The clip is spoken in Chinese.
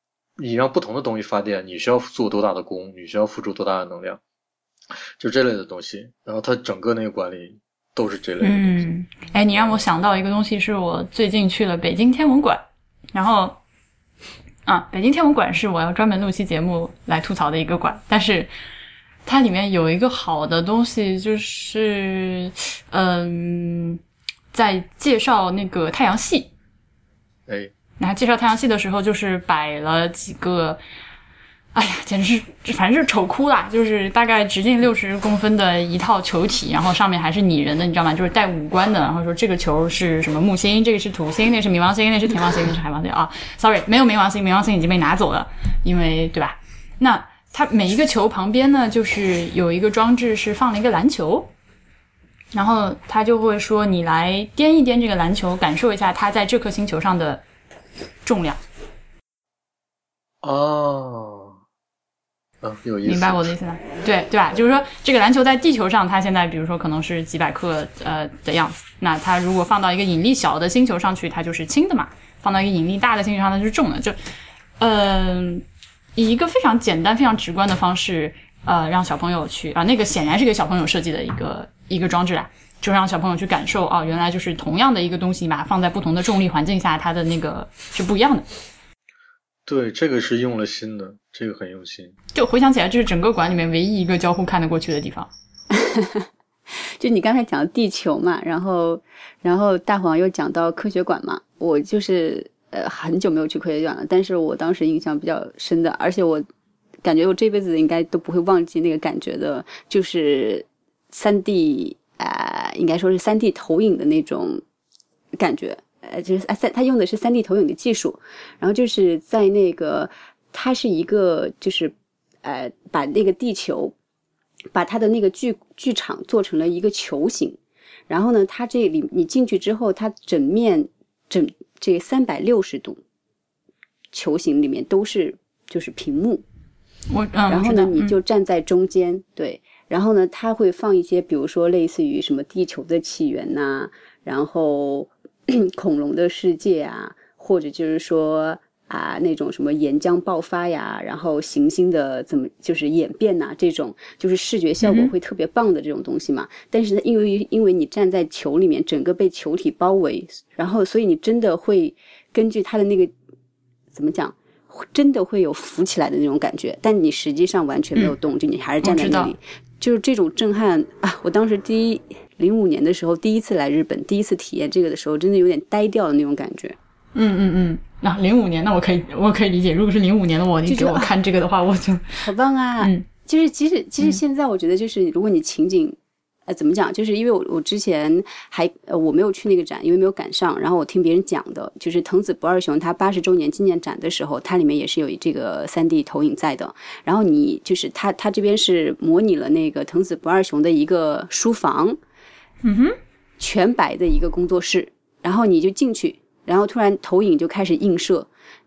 你让不同的东西发电，你需要做多大的功，你需要付出多大的能量，就这类的东西，然后它整个那个管理都是这类的。嗯，哎，你让我想到一个东西，是我最近去了北京天文馆，然后啊，北京天文馆是我要专门录期节目来吐槽的一个馆，但是。它里面有一个好的东西，就是，嗯，在介绍那个太阳系。哎，那介绍太阳系的时候，就是摆了几个，哎呀，简直是，反正是丑哭啦！就是大概直径六十公分的一套球体，然后上面还是拟人的，你知道吗？就是带五官的。然后说这个球是什么木星，这个是土星，那是冥王星，那是天王星，那是海王星啊。Sorry，没有冥王星，冥王星已经被拿走了，因为对吧？那。它每一个球旁边呢，就是有一个装置，是放了一个篮球，然后他就会说：“你来掂一掂这个篮球，感受一下它在这颗星球上的重量。”哦，嗯，有意思，明白我的意思吗？对对吧？就是说，这个篮球在地球上，它现在比如说可能是几百克呃的样子，那它如果放到一个引力小的星球上去，它就是轻的嘛；放到一个引力大的星球上，它就是重的。就，嗯。以一个非常简单、非常直观的方式，呃，让小朋友去啊，那个显然是给小朋友设计的一个一个装置啊，就让小朋友去感受啊，原来就是同样的一个东西，把它放在不同的重力环境下，它的那个是不一样的。对，这个是用了心的，这个很用心。就回想起来，这是整个馆里面唯一一个交互看得过去的地方。就你刚才讲地球嘛，然后然后大黄又讲到科学馆嘛，我就是。呃，很久没有去科学馆了，但是我当时印象比较深的，而且我感觉我这辈子应该都不会忘记那个感觉的，就是三 D 啊，应该说是三 D 投影的那种感觉，呃，就是啊三，他用的是三 D 投影的技术，然后就是在那个它是一个就是呃把那个地球把它的那个剧剧场做成了一个球形，然后呢，它这里你进去之后，它整面整这三百六十度球形里面都是就是屏幕，我嗯，然后呢，你嗯。就站在中间，对，然后呢，它会放一些，比如说类似于什么地球的起源呐、然后 恐龙的世界啊，或者就是说啊那种什么岩浆爆发呀，然后行星的怎么就是演变呐、这种就是视觉效果会特别棒的这种东西嘛。但是呢，因为因为你站在球里面，整个被球体包围，然后所以你真的会根据它的那个怎么讲？真的会有浮起来的那种感觉，但你实际上完全没有动，就你还是站在那里，就是这种震撼啊！我当时第一零五年的时候，第一次来日本，第一次体验这个的时候，真的有点呆掉的那种感觉。嗯嗯嗯，那零五年，那我可以我可以理解，如果是零五年的我，你给我看这个的话，我就 好棒啊！嗯就是其实其实现在我觉得就是如果你情景。呃，怎么讲？就是因为我我之前还呃我没有去那个展，因为没有赶上。然后我听别人讲的，就是藤子不二雄他八十周年纪念展的时候，它里面也是有这个三 D 投影在的。然后你就是他他这边是模拟了那个藤子不二雄的一个书房，嗯哼，全白的一个工作室，然后你就进去，然后突然投影就开始映射，